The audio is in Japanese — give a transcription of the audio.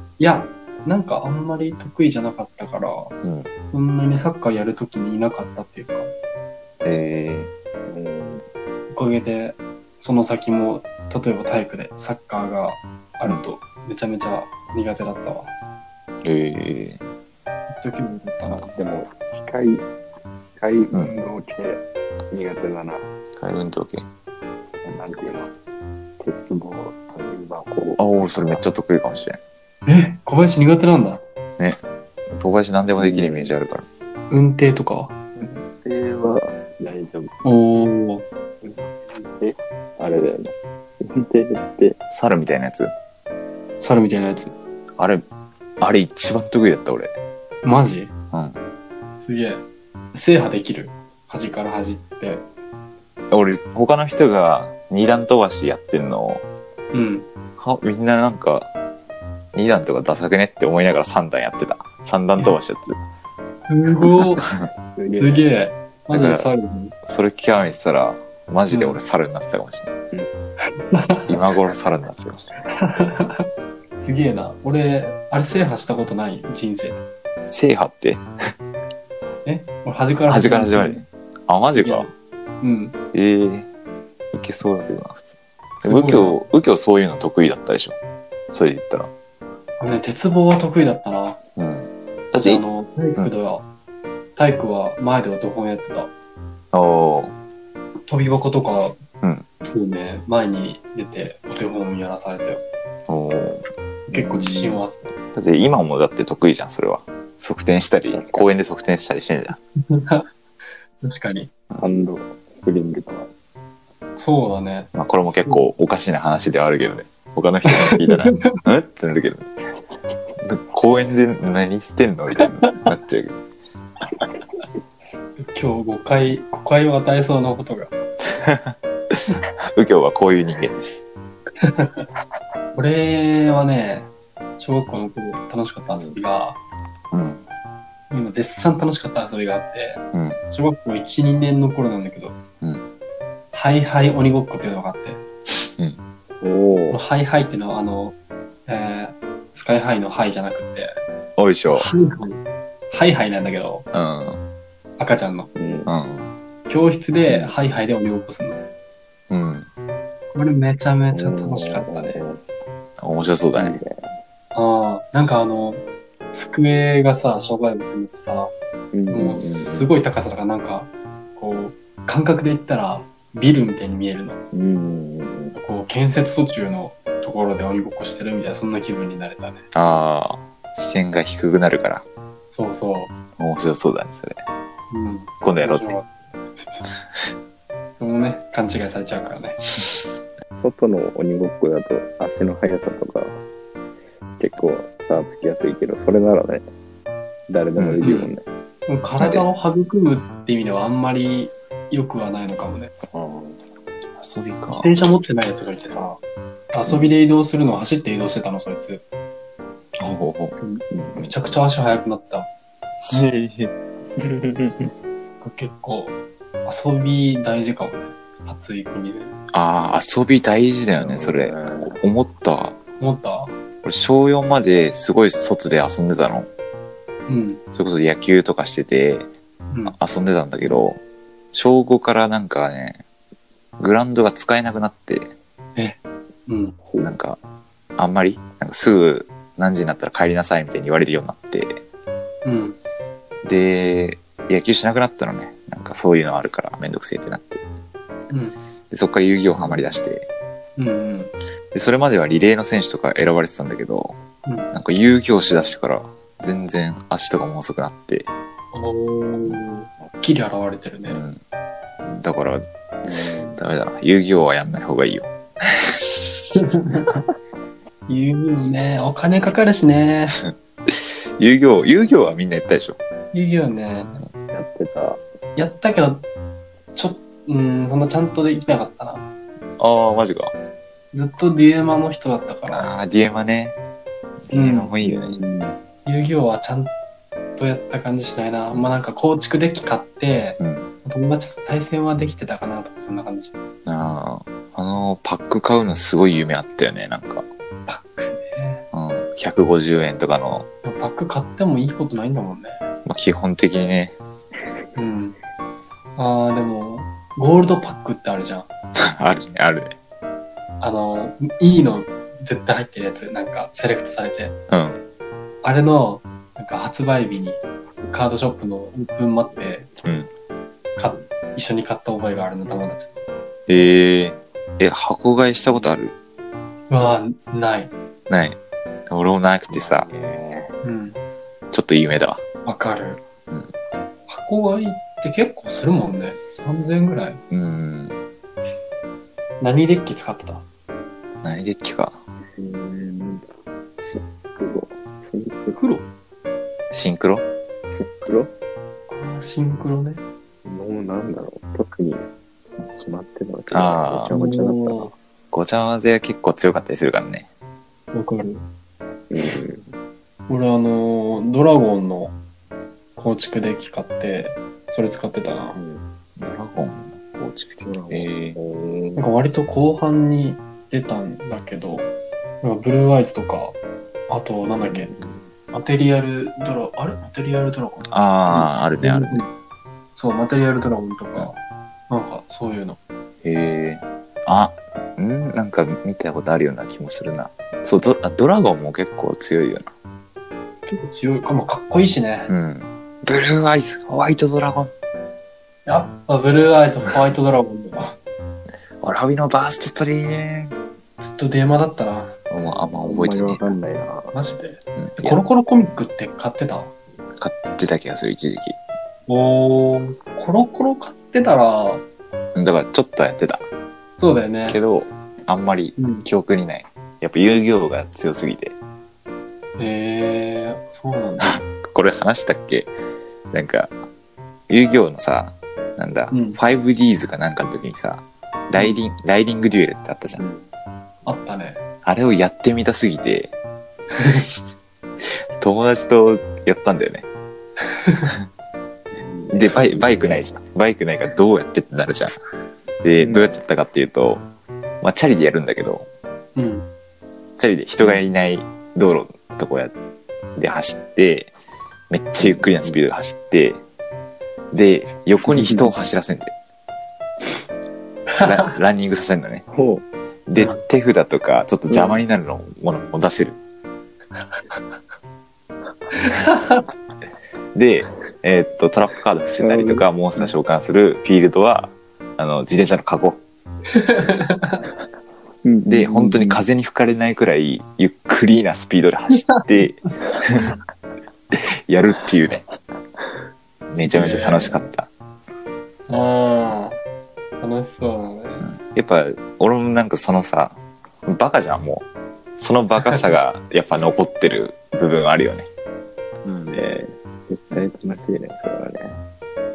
いや、なんかあんまり得意じゃなかったから、うん。そんなにサッカーやるときにいなかったっていうか、えうんおかげで、その先も、例えば体育でサッカーがあると、めちゃめちゃ苦手だったわ。ー、えー、一時もだったな。でも、機械、機械運動系苦手だな。海運動系。なんていうの鉄棒、タイバコ。あ、俺それめっちゃ得意かもしれん。え、小林苦手なんだ。小林何でもできるイメージあるから。運転とかはそれは大丈夫。おー。えあれだよね。運転って、猿みたいなやつ猿みたいなやつ。あれ、あれ一番得意だった俺。マジうん。すげえ。制覇できる。端から端って。俺、他の人が二段飛ばしやってんのを、うん。は、みんななんか、二段とかダサくねって思いながら三段やってた。三段飛ばしやって すごー。すすげえ。え。マジで猿た。それ極めてたら、マジで俺猿になってたかもしれない。今頃猿になってました。すげえな。俺、あれ制覇したことない人生。制覇ってえ俺端から端から始まる。あ、マジか。うん。ええいけそうだけどな、普通。すごい右京、右京そういうの得意だったでしょ。それで言ったら。俺ね、鉄棒は得意だったな。うん。だってあの、体育では、体育は前で男やってた。おー飛び箱とかうんもうね、前に出てお手本やらされたよ。おー結構自信はあっだって今もだって得意じゃん、それは。側転したり、公園で側転したりしてんじゃん。 た。確かに。ハンドスプリングとか。そうだね。まあこれも結構おかしな話ではあるけどね。他の人に聞いたら、 うんってなるけど、公園で何してんのみたいになっちゃうけど。今日5回、5回を与えそうなことが。右京はこういう人間です。俺はね、小学校の頃楽しかった遊びが、うん。今絶賛楽しかった遊びがあって、うん小学校1、2年の頃なんだけど、うんハイハイ鬼ごっこというのがあって、こおのお。ハイハイっていうのはあの、えースカイハイのハイじゃなくて、おいしょ。ハイハイ、ハイハイなんだけど、うん。赤ちゃんの。うん。うん。教室でハイハイで鬼ごっこするの。うん。これめちゃめちゃ楽しかったね。面白そうだね。ああ、なんかあの、机がさ、障害物になってさ、うん。もうすごい高さだからなんか、こう、感覚で言ったらビルみたいに見えるの。うん。こう、建設途中のところで鬼ごっこしてるみたいな、そんな気分になれたね。ああ。視線が低くなるから。そうそう。面白そうだね、それ。うん。今度やろうぜ。それもね、勘違いされちゃうからね。外の鬼ごっこだと足の速さとか、結構差つきやすいけど、それならね、誰でもできるもんね。もう体を育むって意味ではあんまり良くはないのかもね。遊び自か。転車持ってないやつがいてさ、遊びで移動するのを走って移動してたの、そいつ。ほうほうほうめちゃくちゃ足速くなった。うん。結構、遊び大事かもね。暑い国で。ああ、遊び大事だよね、それ。思ったわ。思った俺、小4まですごい外で遊んでたの。うん。それこそ野球とかしてて、うん。遊んでたんだけど、小5からなんかね、グラウンドが使えなくなって、うん。なんか、あんまり、なんかすぐ何時になったら帰りなさいみたいに言われるようになって、うん。で、野球しなくなったのね。なんかそういうのあるからめんどくせえってなって。うん。で、そっから遊戯王ハマり出して、うん。うん。で、それまではリレーの選手とか選ばれてたんだけど、うんなんか遊戯王しだしてから、全然足とかも遅くなって、おー。はっきり現れてるねう。ん。だから、ダメだな。遊戯王はやんない方がいいよ。遊戯王ね、お金かかるし ね。遊戯王、遊戯王はみんなやったでしょ。遊戯王ね、やってた。やったけど、ちょ、うん、そんなちゃんとできなかったな。ああ、マジか。ずっとデュエマの人だったから、ああ、ディエマね。ディエマもいいよね。遊戯王はちゃんとやった感じしないな。まあなんか構築デッキ買って、うん友達と対戦はできてたかなとか、そんな感じ。バああ、あの、パック買うのすごい夢あったよね、なんか。ックね。うん。150円とかの、でもバック買ってもいいことないんだもんね。まあ、基本的にね。 うん。ああ、でも、ゴールドパックってあるじゃん。あるね、あるね。あの、いいの絶対入ってるやつ、なんかセレクトされて。うん。あれの、なんか発売日にカードショップのオープン待って、うんか一緒に買った覚えがあるの、友達と。えええ、箱買いしたことあるうわーない。ない。俺もなくてさ、うん。ちょっと夢だわ。わかる。うん箱買いって結構するもんね。3000円ぐらい。うん。何デッキ使ってた何デッキか。うん。なんだ。シンクロ。シンクロ。黒シンクロシンクロあーシンクロね。もうなんだろう、特に決まってたわけあーごちゃごちゃだっごちゃ混ぜは結構強かったりするからね。おーわかる。たな。俺あのードラゴンの構築デッキ買って、それ使ってたなう。ん。ドラゴンの構築的ドラゴンええうん。なんか割と後半に出たんだけど、なんかブルーアイズとか、あとなんだっけ、マテリアルドラ、あれマテリアルドラゴンああ、あるね、ある。ね。そう、マテリアルドラゴンとか、なんかそういうの。へえ。あ、んなんか見たことあるような気もするな。そう、ドあドラゴンも結構強いよ結構強いかも、かっこいいしね。な。うん。ブルーアイズ、ホワイトドラゴン。やっぱブルーアイズ、ホワイトドラゴンだわ。わらびのバーストストリームずっとデーマだったな。もうあんまあん覚まえてりなわい。かんないな。マジで。うん、いコやロコロコミックって買ってた買ってた気がする、一時期。おー、コロコロ買ってたら、うんだからちょっとはやってたそうだよね。けど、あんまりうん、記憶にない。やっぱ遊戯王が強すぎて。へー、そうなん だ。これ話したっけなんか、遊戯王のさ、なんだ、うん 5Ds かなんかの時にさ、ライディン、ライディングデュエルってあったじゃん。あったね。あれをやってみたすぎて、友達とやったんだよね。でバイ、バイクないじゃん。バイクないからどうやってってなるじゃん。で、うんどうやってやったかっていうと、まあ、チャリでやるんだけど、うん。チャリで人がいない道路のとこやで走って、めっちゃゆっくりなスピードで走って、で、横に人を走らせん だよ。ラランニングさせんのね。ほで、手札とか、ちょっと邪魔になるのものも出せる。で、えーっと、トラップカード伏せたりとか、モンスター召喚するフィールドは、あの、自転車のカゴ。う。で、本当に風に吹かれないくらい、ゆっくりなスピードで走って、やるっていうね。めちゃめちゃ楽しかった。あー、楽しそうだね。やっぱ、俺もなんかそのさ、バカじゃん、もう。そのバカさが、やっぱ残ってる部分あるよね。うんね。絶対楽しいね、それはね。